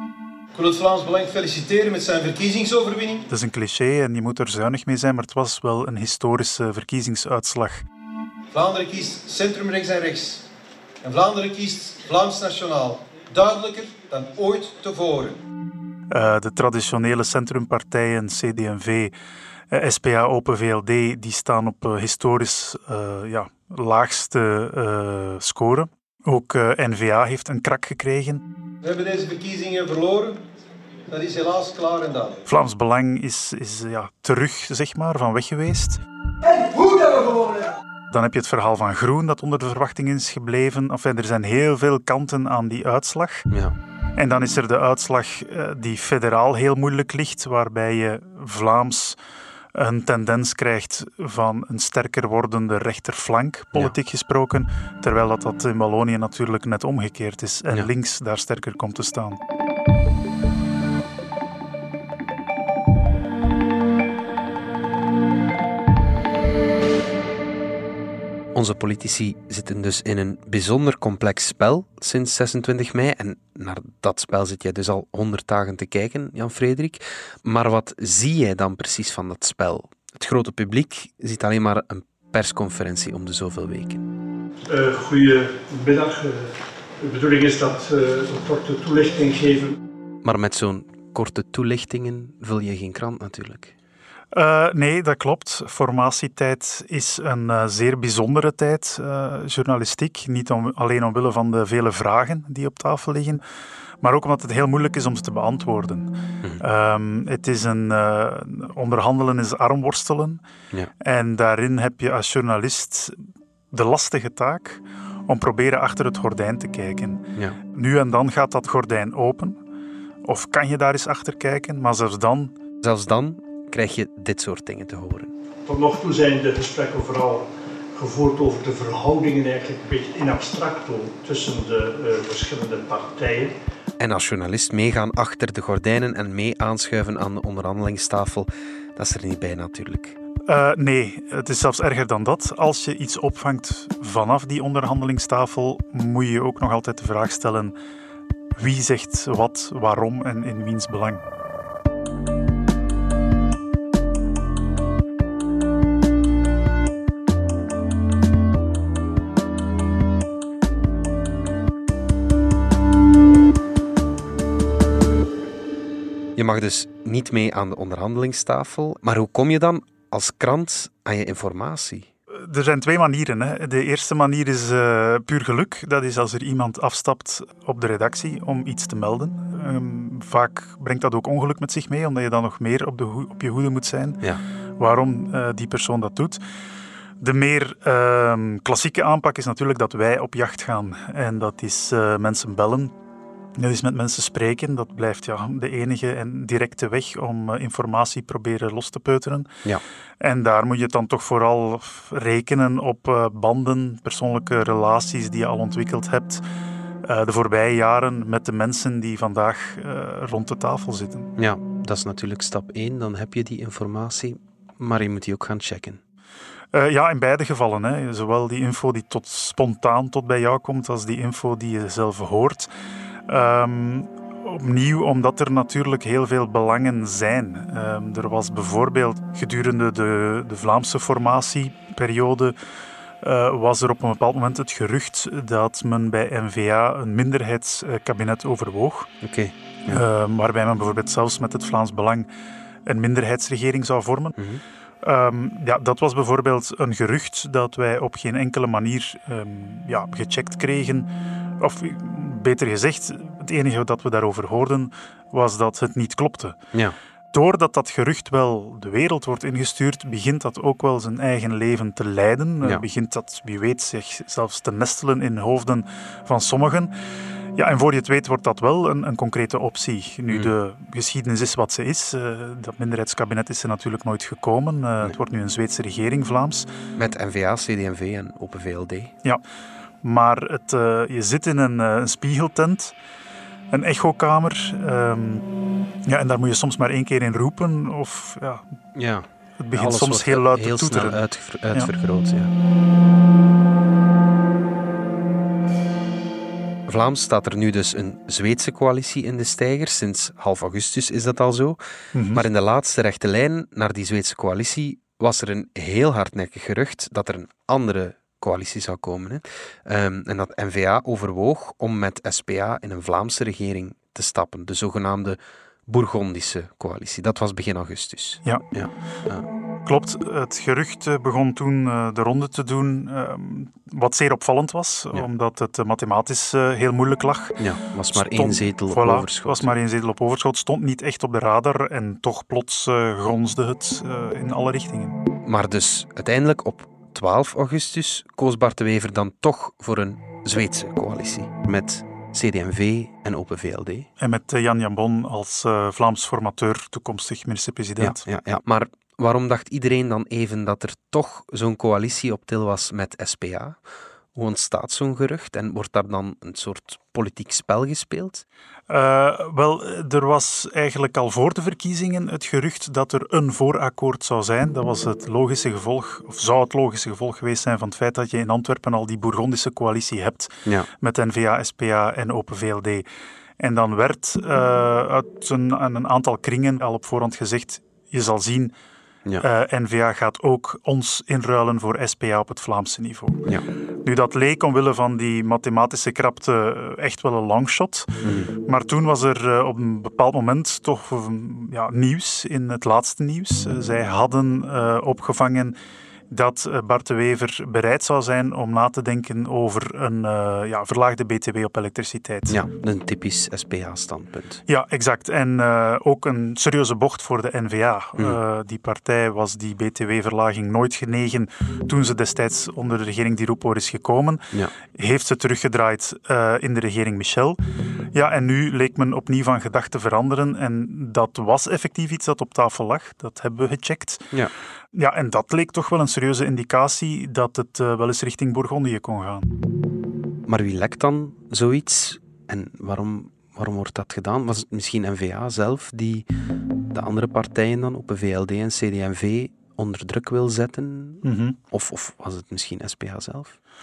Ik wil het Vlaams Belang feliciteren met zijn verkiezingsoverwinning. Het is een cliché en je moet er zuinig mee zijn, maar het was wel een historische verkiezingsuitslag. Vlaanderen kiest centrum rechts en rechts. En Vlaanderen kiest Vlaams Nationaal. Duidelijker dan ooit tevoren. Uh, de traditionele centrumpartijen, CD&V, SPA, Open VLD, die staan op uh, historisch ja, laagste score. Ook N-VA heeft een krak gekregen. We hebben deze verkiezingen verloren. Dat is helaas klaar en duidelijk. Vlaams Belang is, is ja, terug, zeg maar, van weg geweest. En hoe dat we gewonnen hebben! Dan heb je het verhaal van Groen dat onder de verwachtingen is gebleven. Enfin, er zijn heel veel kanten aan die uitslag. Ja. En dan is er de uitslag uh, die federaal heel moeilijk ligt, waarbij je Vlaams een tendens krijgt van een sterker wordende rechterflank, politiek ja. gesproken, terwijl dat, dat in Wallonië natuurlijk net omgekeerd is en Ja. links daar sterker komt te staan. Onze politici zitten dus in een bijzonder complex spel sinds 26 mei. En naar dat spel zit jij dus al 100 dagen te kijken, Jan-Frederik. Maar wat zie jij dan precies van dat spel? Het grote publiek ziet alleen maar een persconferentie om de zoveel weken. Uh, goedemiddag. Uh, de bedoeling is dat we uh, een korte toelichting geven. Maar met zo'n korte toelichtingen vul je geen krant natuurlijk. Uh, nee, dat klopt. Formatietijd is een uh, zeer bijzondere tijd, uh, journalistiek. Niet om, alleen omwille van de vele vragen die op tafel liggen, maar ook omdat het heel moeilijk is om ze te beantwoorden. Mhm. Um, het is een onderhandelen is armworstelen. Ja. En daarin heb je als journalist de lastige taak om proberen achter het gordijn te kijken. Ja. Nu en dan gaat dat gordijn open. Of kan je daar eens achter kijken, maar zelfs dan... Zelfs dan krijg je dit soort dingen te horen. Tot nog toe zijn de gesprekken vooral gevoerd over de verhoudingen eigenlijk een beetje in abstracto tussen de uh, verschillende partijen. En als journalist meegaan achter de gordijnen en mee aanschuiven aan de onderhandelingstafel, dat is er niet bij natuurlijk. Uh, nee, het is zelfs erger dan dat. Als je iets opvangt vanaf die onderhandelingstafel, moet je ook nog altijd de vraag stellen wie zegt wat, waarom en in wiens belang. Mag dus niet mee aan de onderhandelingstafel. Maar hoe kom je dan als krant aan je informatie? Er zijn twee manieren. Hè. De eerste manier is uh, puur geluk. Dat is als er iemand afstapt op de redactie om iets te melden. Um, vaak brengt dat ook ongeluk met zich mee, omdat je dan nog meer op, de op je hoede moet zijn. Ja. Waarom uh, die persoon dat doet. De meer uh, klassieke aanpak is natuurlijk dat wij op jacht gaan. En dat is mensen bellen dat is met mensen spreken. Dat blijft ja, de enige en directe weg om informatie proberen los te peuteren. Ja. En daar moet je dan toch vooral rekenen op banden, persoonlijke relaties die je al ontwikkeld hebt de voorbije jaren met de mensen die vandaag rond de tafel zitten. Ja, dat is natuurlijk stap 1. Dan heb je die informatie, maar je moet die ook gaan checken. Uh, ja, in beide gevallen. Hè. Zowel die info die tot spontaan tot bij jou komt, als die info die je zelf hoort. Um, opnieuw omdat er natuurlijk heel veel belangen zijn. Um, er was bijvoorbeeld gedurende de, de Vlaamse formatieperiode uh, was er op een bepaald moment het gerucht dat men bij NVA een minderheidskabinet overwoog. Okay, ja. uh, waarbij men bijvoorbeeld zelfs met het Vlaams Belang een minderheidsregering zou vormen. Mm -hmm. Um, ja, dat was bijvoorbeeld een gerucht dat wij op geen enkele manier um, ja, gecheckt kregen. Of beter gezegd, het enige dat we daarover hoorden was dat het niet klopte. Ja. Doordat dat gerucht wel de wereld wordt ingestuurd, begint dat ook wel zijn eigen leven te leiden. Ja. Begint dat, wie weet, zich zelfs te nestelen in hoofden van sommigen. Ja, en voor je het weet wordt dat wel een, een concrete optie. Nu, Hmm. de geschiedenis is wat ze is. Uh, dat minderheidskabinet is er natuurlijk nooit gekomen. Uh, Nee. Het wordt nu een Zweedse regering, Vlaams. Met NVA, CD&V en Open VLD. Ja, maar het, uh, je zit in een, uh, een spiegeltent, een echokamer. Um, ja, en daar moet je soms maar één keer in roepen. Of ja, Ja. het begint Alles soms heel luid heel te toeteren. snel uitver- uitvergroot. Ja. Vlaams staat er nu dus een Zweedse coalitie in de steiger. Sinds half augustus is dat al zo. Mhm. Maar in de laatste rechte lijn naar die Zweedse coalitie was er een heel hardnekkig gerucht dat er een andere coalitie zou komen. Hè. Ehm, en dat NVA overwoog om met SPA in een Vlaamse regering te stappen. De zogenaamde Bourgondische coalitie. Dat was begin augustus. Ja. Ja. Klopt, het gerucht eh, begon toen eh, de ronde te doen, eh, wat zeer opvallend was, Ja. omdat het eh, mathematisch heel moeilijk lag. Ja, was maar Stond- één zetel op Voilà, overschot. was maar één zetel op overschot, stond niet echt op de radar en toch plots gronsde het in alle richtingen. Maar dus uiteindelijk op 12 augustus koos Bart de Wever dan toch voor een Zweedse coalitie met CD&V en Open VLD. En met eh, Jan Jambon als eh, Vlaams formateur, toekomstig Ja, minister-president. ja, ja. Maar waarom dacht iedereen dan even dat er toch zo'n coalitie op til was met SPA? Hoe ontstaat zo'n gerucht en wordt daar dan een soort politiek spel gespeeld? Eh, wel, er was eigenlijk al voor de verkiezingen het gerucht dat er een voorakkoord zou zijn. Dat was het logische gevolg, of zou het logische gevolg geweest zijn van het feit dat je in Antwerpen al die Bourgondische coalitie hebt Ja. met N-VA, SPA en Open VLD. En dan werd uh, uit een aantal kringen al op voorhand gezegd, je zal zien, Ja. uh, N-VA gaat ook ons inruilen voor SPA op het Vlaamse niveau. Ja. Nu, dat leek omwille van die mathematische krapte uh, echt wel een longshot. Mm. Maar toen was er uh, op een bepaald moment toch ja, nieuws in het laatste nieuws. Uh, zij hadden opgevangen dat eh, Bart de Wever bereid zou zijn om na te denken over een uh, ja, verlaagde BTW op elektriciteit. Ja, een typisch SPA-standpunt. Ja, exact. En uh, ook een serieuze bocht voor de NVA. Mm. die partij was die BTW-verlaging nooit genegen toen ze destijds onder de regering Di Rupo is gekomen. Ja. Heeft ze teruggedraaid in de regering Michel. Ja, en nu leek men opnieuw van gedachten veranderen. En dat was effectief iets dat op tafel lag. Dat hebben we gecheckt. Ja. Ja, en dat leek toch wel een serieuze indicatie dat het uh, wel eens richting Bourgondië kon gaan. Maar wie lekt dan zoiets? En waarom, waarom wordt dat gedaan? Was het misschien NVA zelf die de andere partijen dan op een VLD en CD&V onder druk wil zetten? Mm of, of was het misschien SPA zelf?